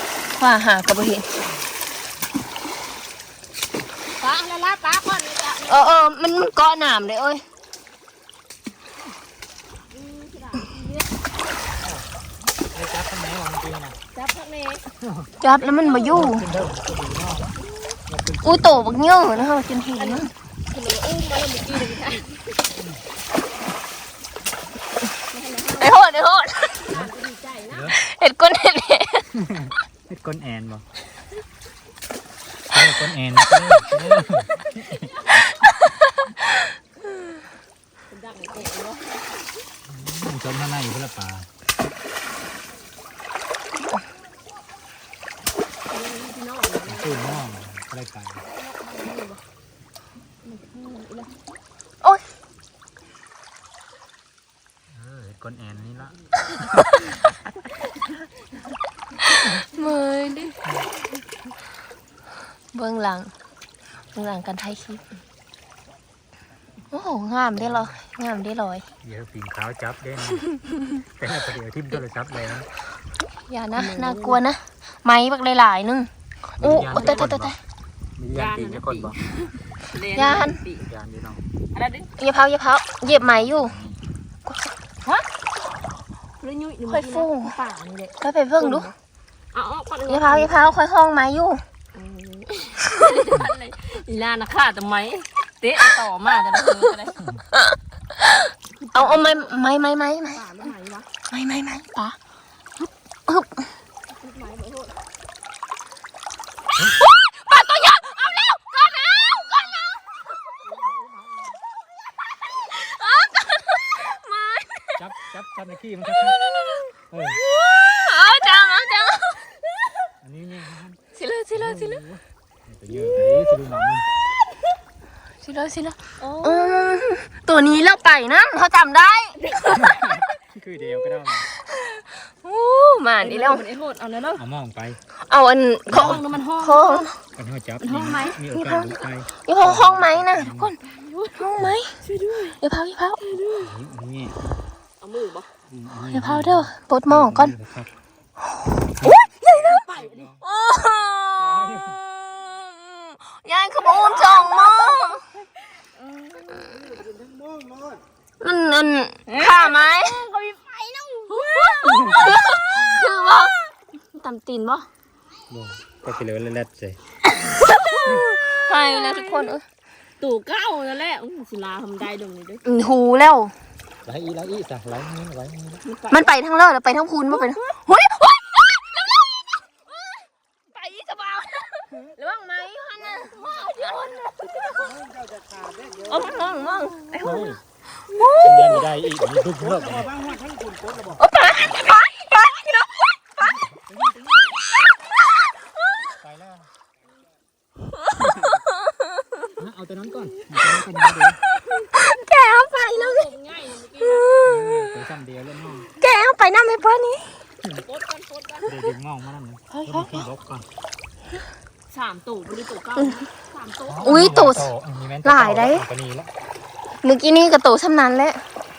ว่าหากับบ่เห็นปลาละละปลาก่อนเลยจ้ะเออเออมันมันเกาะน้ำเลยเอ้ยได้จับข้างไหนของจริงนะจับพักเมฆจับแล้วมันมาอยู่ขึ้นเด้อขึ้นดีเนาะอู้โตบักเยอะนะฮะจนเห็นนะคื อุ้มมาแล้วเมื่อกี้เลยค่ะไอ้โหดไอ้โหดเห็ดก้นเห็ดเห็ดเฮ็ดก้นแอนบ่เออก้นแอนเด้อเด้อดังเตะเนาะมันจมข้างในอยู่พื่อปลา พี่น้อง ตื่นน้องอะไรไป โอ๊ย เออก้นแอนนี่ละ เมยดิเบื้องหลัง เบื้องห ลังการถ่ายคลิป โอ้โห งามได้อเลยงามได้อเลยเดี๋ยวปีนขาวจับเด่นแต่ประเดี๋ยวทิมโทรศัพท์แล้วอย่านะ น่ากลัวนะ ไม้บักหลายๆนึงอู้ตายตายตายตายมียานปีนจะคนบอกยานยานอยู่น้องอะไรดิอย่าเผาอย่าเผาเหยียบไม้อยู่เลยยุ่ยค่อยฟูป่านี่แหละไปไปเพิ่งดูเอาเอาก่อนอย่าเผาอย่าเผาค่อยห้องไม้อยู่ อีลานะค่ะแต่ไหมเตะต่อมาแต่ละเธอก็ได้เอาเอาไม้ไม้ไม้ไม้ไม้ป่าไม่ไหนวะไม้ไม้ไม้ปะฮึบปลาตัวใหญ่เอาแล้วก่อนแล้วก่อนแล้วไม้จับจับจับในขี้มันก็เออ เอาจังเอาจัง อันนี้นี่ สิเลยสิเลยสิเลย ตัวเยอะเลยสิลูกน้อง สิเลยสิเลยอืมตัว นี้เราไปนะเขาจำได้ คือเดียวก็ได้อู้มานี่แล้วมันไอ้โหดเอาแล้วเนาะเอามองไป เอาอันขห้อองงนู้นมันห้องห้องกันเขาจับห้องไหมมีโอกาสดูไปอย่าเผาห้องไหมนะทุกคนห้องไหมอย่าเผาอย่าเผานี่เอามือบ่อย่าเผาเด้อปลดหม้อก่อนครับไปดิโอ้โหยายขโมยจ่องหม้อโน่นโน่น มันมันข่าไหมเขามีไฟน้องคือว่าตำตีนบ่ก็ไปเลยเล็ดๆใส่ใช่แล้วทุกคนเออตู่เก้านั่นแหละอุ้ยศิลาทำได้ดงนี้ด้วยอืมหูแล้วไหลอีไหลอีจ้ะไหลนี่ไหลนี่มันไปทั้งเลิศแล้วไปทั้งพูนบ่เป็นเฮ้ยเฮ้ยเฮ้ยเร็วๆไปอีกกระเป๋าระวังไหมฮันน่ะว้าวเดี๋ยวนะ เจ้าจะขาดได้เดี๋ยว เอามองมองไอ้โอ้หุ่นยเป็นยันได้อีกมีทุกเรื่องจะมาบ้างว่าทั้งคุณโคตรบอกโอ้ไปไปไปพี่น้องไปแล้วเอาตัวนั้นก่อนเอาตัวนั้นก่อนเดี๋ยวแกเอาไปแล้วนี่ง่ายเลยเมื่อกี้เดี๋ยวซ้ำเดียวเล่นห้องแกเอาไปน้ำให้เพื่อนนี้โคตรกันโคตรกันเดี๋ยวดึงงองมานั่นนะแล้วมีขี้บกก่อนสามตู่ไม่ได้ตู่เก้าสามตู่อุ้ยตูดมีแม่นหลายได้ปนี้แล้ว เมื่อกี้นี่กระโตชำนาญแล้ว